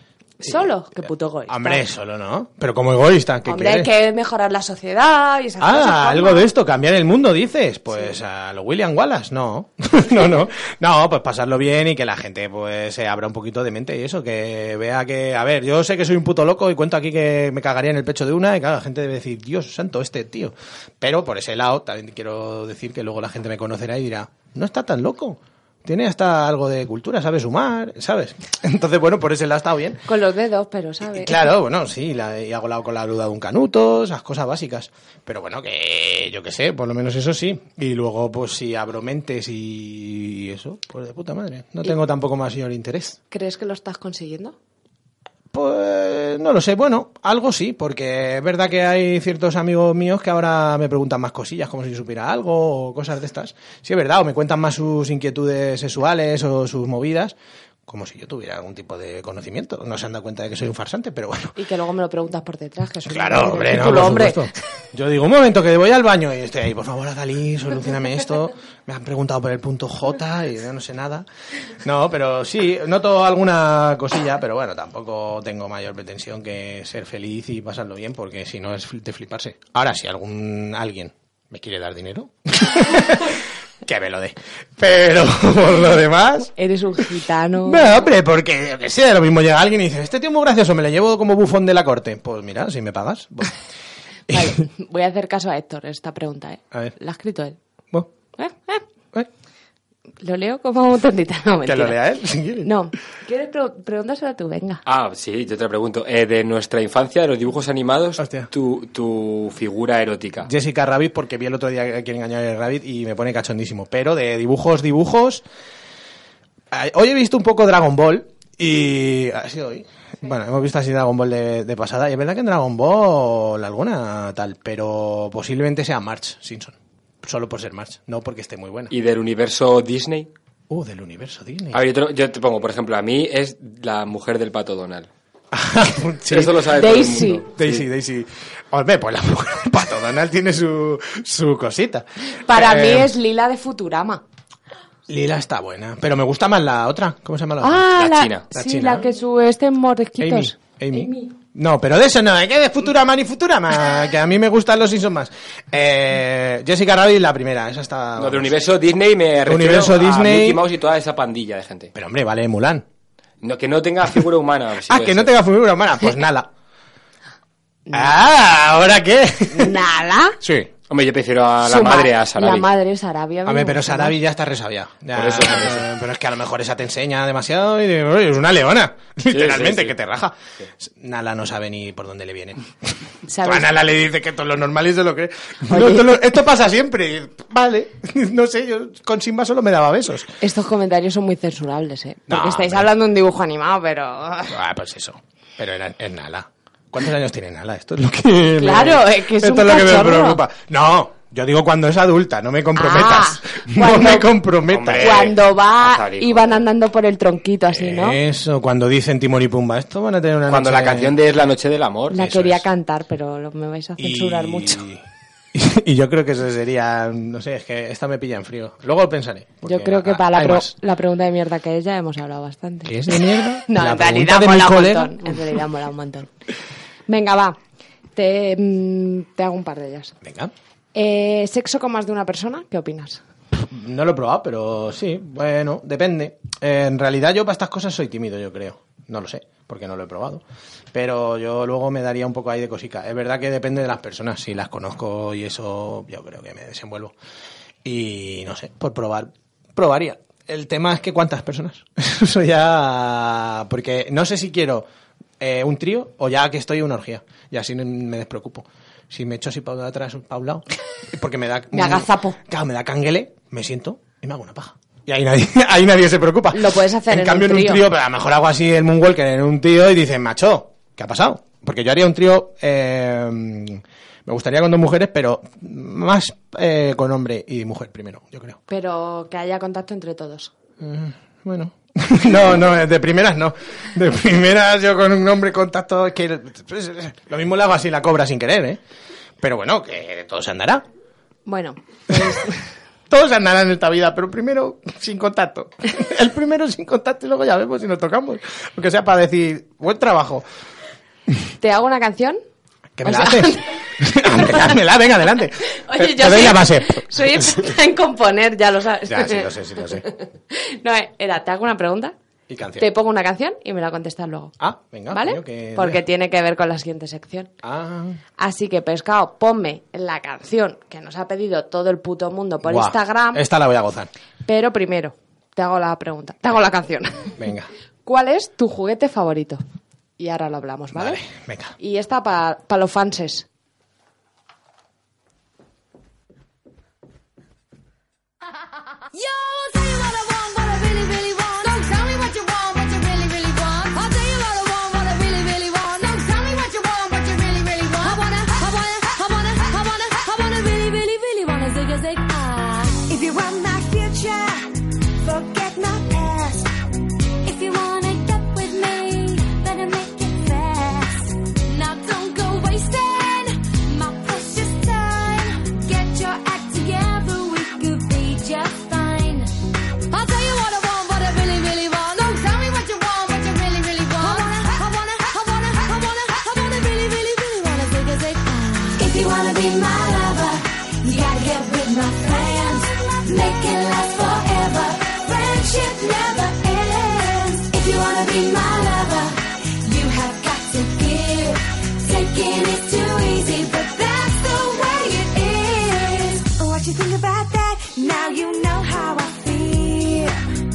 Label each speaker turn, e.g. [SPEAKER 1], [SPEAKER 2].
[SPEAKER 1] ¿Solo? Qué puto egoísta.
[SPEAKER 2] Hombre, solo no. Pero como egoísta, ¿qué
[SPEAKER 1] Hombre, hay
[SPEAKER 2] quieres?
[SPEAKER 1] que mejorar la sociedad y esas cosas.
[SPEAKER 2] Ah,
[SPEAKER 1] ¿cómo?
[SPEAKER 2] algo de esto, cambiar el mundo, dices. Pues a lo William Wallace, no. no, no. No, pues pasarlo bien y que la gente pues se abra un poquito de mente y eso, que vea que, a ver, yo sé que soy un puto loco y cuento aquí que me cagaría en el pecho de una y claro, la gente debe decir, Dios santo, este tío. Pero por ese lado, también quiero decir que luego la gente me conocerá y dirá, no está tan loco. Tiene hasta algo de cultura, sabe sumar, ¿sabes? Entonces, bueno, por ese lado ha estado bien.
[SPEAKER 1] Con los dedos, pero ¿sabes?
[SPEAKER 2] Claro, bueno, sí, la, y hago la, con la duda de un canuto, esas cosas básicas. Pero bueno, que yo qué sé, por lo menos eso sí. Y luego, pues si abro mentes y, y eso, pues de puta madre. No tengo tampoco más señor interés.
[SPEAKER 1] ¿Crees que lo estás consiguiendo?
[SPEAKER 2] Pues no lo sé, bueno, algo sí, porque es verdad que hay ciertos amigos míos que ahora me preguntan más cosillas, como si supiera algo o cosas de estas. Sí, es verdad, o me cuentan más sus inquietudes sexuales o sus movidas, como si yo tuviera algún tipo de conocimiento. No se han dado cuenta de que soy un farsante, pero bueno.
[SPEAKER 1] Y que luego me lo preguntas por detrás, que eso es
[SPEAKER 2] Claro,
[SPEAKER 1] un
[SPEAKER 2] hombre, no,
[SPEAKER 1] ridículo,
[SPEAKER 2] por
[SPEAKER 1] hombre.
[SPEAKER 2] supuesto. Yo digo, un momento, que voy al baño y estoy ahí, por favor, Adalí, solucioname esto. Me han preguntado por el punto J y yo no sé nada. No, pero sí, noto alguna cosilla, pero bueno, tampoco tengo mayor pretensión que ser feliz y pasarlo bien, porque si no es de fliparse. Ahora, si algún alguien me quiere dar dinero, que me lo dé. Pero por lo demás...
[SPEAKER 1] Eres un gitano.
[SPEAKER 2] No, hombre, porque yo que sé, lo mismo llega alguien y dice, este tío es muy gracioso, me lo llevo como bufón de la corte. Pues mira, si me pagas. bueno.
[SPEAKER 1] Vale, voy a hacer caso a Héctor esta pregunta, ¿eh?
[SPEAKER 2] A ver.
[SPEAKER 1] La ha escrito él.
[SPEAKER 2] Bueno,
[SPEAKER 1] ¿Eh? ¿Eh?
[SPEAKER 2] eh,
[SPEAKER 1] Lo leo como un tontita. No,
[SPEAKER 2] que
[SPEAKER 1] mentira.
[SPEAKER 2] lo lea él, si quiere.
[SPEAKER 1] No, ¿quieres pre- preguntárselo tú? Venga.
[SPEAKER 3] Ah, sí, yo te lo pregunto. Eh, de nuestra infancia, de los dibujos animados,
[SPEAKER 2] Hostia.
[SPEAKER 3] tu, tu figura erótica.
[SPEAKER 2] Jessica Rabbit, porque vi el otro día que engañar a Rabbit y me pone cachondísimo. Pero de dibujos, dibujos. eh, Hoy he visto un poco Dragon Ball y. ¿Ha sido hoy? Bueno, hemos visto así Dragon Ball de, de pasada. Y es verdad que en Dragon Ball alguna tal, pero posiblemente sea March Simpson. Solo por ser March, no porque esté muy buena.
[SPEAKER 3] ¿Y del universo Disney?
[SPEAKER 2] Uh, del universo Disney.
[SPEAKER 3] A ver, yo te, lo- yo te pongo, por ejemplo, a mí es la mujer del pato Donald.
[SPEAKER 2] Sí.
[SPEAKER 3] Eso lo sabe todo
[SPEAKER 1] Daisy.
[SPEAKER 3] el mundo.
[SPEAKER 2] Daisy,
[SPEAKER 3] Sí.
[SPEAKER 2] Daisy. Hombre, pues la mujer del Pato Donald tiene su, su cosita.
[SPEAKER 1] Para
[SPEAKER 2] Eh,
[SPEAKER 1] mí es Lila de Futurama.
[SPEAKER 2] Lila está buena, pero me gusta más la otra. ¿Cómo se llama la otra?
[SPEAKER 1] Ah,
[SPEAKER 3] la
[SPEAKER 1] la,
[SPEAKER 3] china.
[SPEAKER 2] La
[SPEAKER 1] sí,
[SPEAKER 2] china.
[SPEAKER 1] la que sube este en
[SPEAKER 2] Amy.
[SPEAKER 1] mordisquitos.
[SPEAKER 2] Amy. No, pero de eso no, ¿eh? que de Futurama ni Futurama, que a mí me gustan los Simpsons más. Eh, Jessica Rabbit, la primera, esa está...
[SPEAKER 3] No, del universo Disney me refiero
[SPEAKER 2] Universo
[SPEAKER 3] a
[SPEAKER 2] Disney.
[SPEAKER 3] Mickey Mouse y toda esa pandilla de gente.
[SPEAKER 2] Pero hombre, vale, Mulan.
[SPEAKER 3] No, que no tenga figura humana. si
[SPEAKER 2] ah,
[SPEAKER 3] puede
[SPEAKER 2] que no
[SPEAKER 3] ser.
[SPEAKER 2] tenga figura humana, pues nada. Ah, ¿ahora qué?
[SPEAKER 1] Nada.
[SPEAKER 2] sí.
[SPEAKER 3] Hombre, yo prefiero a la
[SPEAKER 1] Su ma-
[SPEAKER 3] madre a Sarabi.
[SPEAKER 1] La madre es Arabia.
[SPEAKER 2] Hombre, pero Sarabi ya está resabiada. Ya,
[SPEAKER 3] Por eso, por eso.
[SPEAKER 2] eh, Pero es que a lo mejor esa te enseña demasiado y de- oye, es una leona, literalmente,
[SPEAKER 3] sí, sí.
[SPEAKER 2] que te raja. Nala no sabe ni por dónde le vienen. Tú a
[SPEAKER 1] ¿Sabes?
[SPEAKER 2] Nala le dice que todo lo normal es de lo que... No, todo lo- Esto pasa siempre. Vale, no sé, yo con Simba solo me daba besos.
[SPEAKER 1] Estos comentarios son muy censurables, ¿eh? Porque
[SPEAKER 2] No,
[SPEAKER 1] estáis
[SPEAKER 2] hombre.
[SPEAKER 1] hablando de un dibujo animado, pero...
[SPEAKER 2] Ah, pues eso. Pero era, es Nala. ¿Cuántos años tiene Nala? Esto es lo que...
[SPEAKER 1] Claro, es que es
[SPEAKER 2] Esto
[SPEAKER 1] un
[SPEAKER 2] es lo que me
[SPEAKER 1] cachorro.
[SPEAKER 2] preocupa. No, yo digo cuando es adulta, no me comprometas.
[SPEAKER 1] Ah,
[SPEAKER 2] no
[SPEAKER 1] cuando-
[SPEAKER 2] me comprometas.
[SPEAKER 3] Hombre,
[SPEAKER 1] Cuando va,
[SPEAKER 3] Azar, hijo.
[SPEAKER 1] y van andando por el tronquito así, ¿no?
[SPEAKER 2] Eso, cuando dicen Timor y Pumba, esto van a tener una
[SPEAKER 3] Cuando la canción de Es la noche del amor.
[SPEAKER 1] La
[SPEAKER 2] eso
[SPEAKER 1] quería
[SPEAKER 2] es.
[SPEAKER 1] cantar, pero lo- me vais a censurar mucho.
[SPEAKER 2] Y yo creo que eso sería, no sé, es que esta me pilla en frío. Luego pensaré. porque
[SPEAKER 1] Yo creo que
[SPEAKER 2] ha-
[SPEAKER 1] para la,
[SPEAKER 2] hay
[SPEAKER 1] pro-
[SPEAKER 2] más.
[SPEAKER 1] la pregunta de mierda que es ya hemos hablado bastante.
[SPEAKER 2] ¿Qué es de mierda?
[SPEAKER 1] No,
[SPEAKER 2] La
[SPEAKER 1] en realidad
[SPEAKER 2] pregunta de mi
[SPEAKER 1] mola un
[SPEAKER 2] colega.
[SPEAKER 1] montón. En realidad mola un montón. Venga, va. Te, mm, te hago un par de ellas.
[SPEAKER 2] Venga.
[SPEAKER 1] Eh, ¿Sexo con más de una persona? ¿Qué opinas?
[SPEAKER 2] No lo he probado, pero sí, bueno, depende. Eh, en realidad yo para estas cosas soy tímido, yo creo. No lo sé, porque no lo he probado. Pero yo luego me daría un poco ahí de cosica. Es verdad que depende de las personas, si las conozco y eso, yo creo que me desenvuelvo. Y no sé, por probar, probaría. El tema es que cuántas personas. eso ya... Porque no sé si quiero eh, un trío o ya que estoy una orgía. Y así no- me despreocupo. Si me echo así para atrás, para un lado, porque me da...
[SPEAKER 1] Me agazapo.
[SPEAKER 2] Claro, me da canguele, me siento y me hago una paja. Y ahí nadie, ahí nadie se preocupa.
[SPEAKER 1] Lo puedes hacer en un
[SPEAKER 2] cambio, en
[SPEAKER 1] trío.
[SPEAKER 2] un trío, pero a lo mejor hago así el moonwalker en un trío y dicen, macho, ¿qué ha pasado? Porque yo haría un trío, eh, me gustaría con dos mujeres, pero más eh, con hombre y mujer primero, yo creo.
[SPEAKER 1] Pero que haya contacto entre todos.
[SPEAKER 2] Bueno. no, no, de primeras no. De primeras yo con un hombre contacto, es que lo mismo le hago así la cobra sin querer, ¿eh? Pero bueno, que todo se andará.
[SPEAKER 1] Bueno,
[SPEAKER 2] Todos andarán en esta vida, pero primero sin contacto. El primero sin contacto y luego ya vemos si nos tocamos. Aunque sea para decir, buen trabajo.
[SPEAKER 1] ¿te hago una canción?
[SPEAKER 2] Que me
[SPEAKER 1] O
[SPEAKER 2] la
[SPEAKER 1] sea-
[SPEAKER 2] haces. Dármela, venga, adelante.
[SPEAKER 1] Oye,
[SPEAKER 2] Te-
[SPEAKER 1] yo
[SPEAKER 2] te doy
[SPEAKER 1] soy-
[SPEAKER 2] la base.
[SPEAKER 1] Soy experta en componer, ya lo sabes.
[SPEAKER 2] Ya, sí, lo sé, sí, lo sé.
[SPEAKER 1] No, eh, era, te hago una pregunta,
[SPEAKER 2] Y canción.
[SPEAKER 1] te pongo una canción y me la contestas luego.
[SPEAKER 2] Ah, venga.
[SPEAKER 1] ¿Vale?
[SPEAKER 2] coño, que-
[SPEAKER 1] Porque tiene que ver con la siguiente sección.
[SPEAKER 2] Ah,
[SPEAKER 1] Así que, pescado, ponme la canción que nos ha pedido todo el puto mundo por
[SPEAKER 2] guau.
[SPEAKER 1] Instagram.
[SPEAKER 2] Esta la voy a gozar.
[SPEAKER 1] Pero primero, te hago la pregunta, te hago la canción.
[SPEAKER 2] Venga.
[SPEAKER 1] ¿Cuál es tu juguete favorito? Y ahora lo hablamos, ¿vale?
[SPEAKER 2] Vale, venga.
[SPEAKER 1] Y esta para los fanses.
[SPEAKER 4] Yo, I'll tell you what I want, what I really, really want. Don't tell me what you want, what you really, really want. I'll tell you what I want, what I really, really want. Don't tell me what you want, what you really, really want. I wanna, I wanna, I wanna, I wanna, I wanna really, really, really wanna zig a zig ah. If you want my future, forget my past. If you wanna get with me, better make it fast. Now don't go wasting my precious time. Get your act together, we could be just fine. I'll tell you what I want, what I really, really want. Don't tell me what you want, what you really, really want. I wanna, I wanna, I wanna, I wanna, I wanna really, really, really wanna zig a zig. If you wanna be my lover, you gotta get with my friends. Make it last forever. Friendship never ends. If you wanna be my lover, you have got to give. Taking is too easy, but that's the way it is. What you think about that? Now you know how I feel.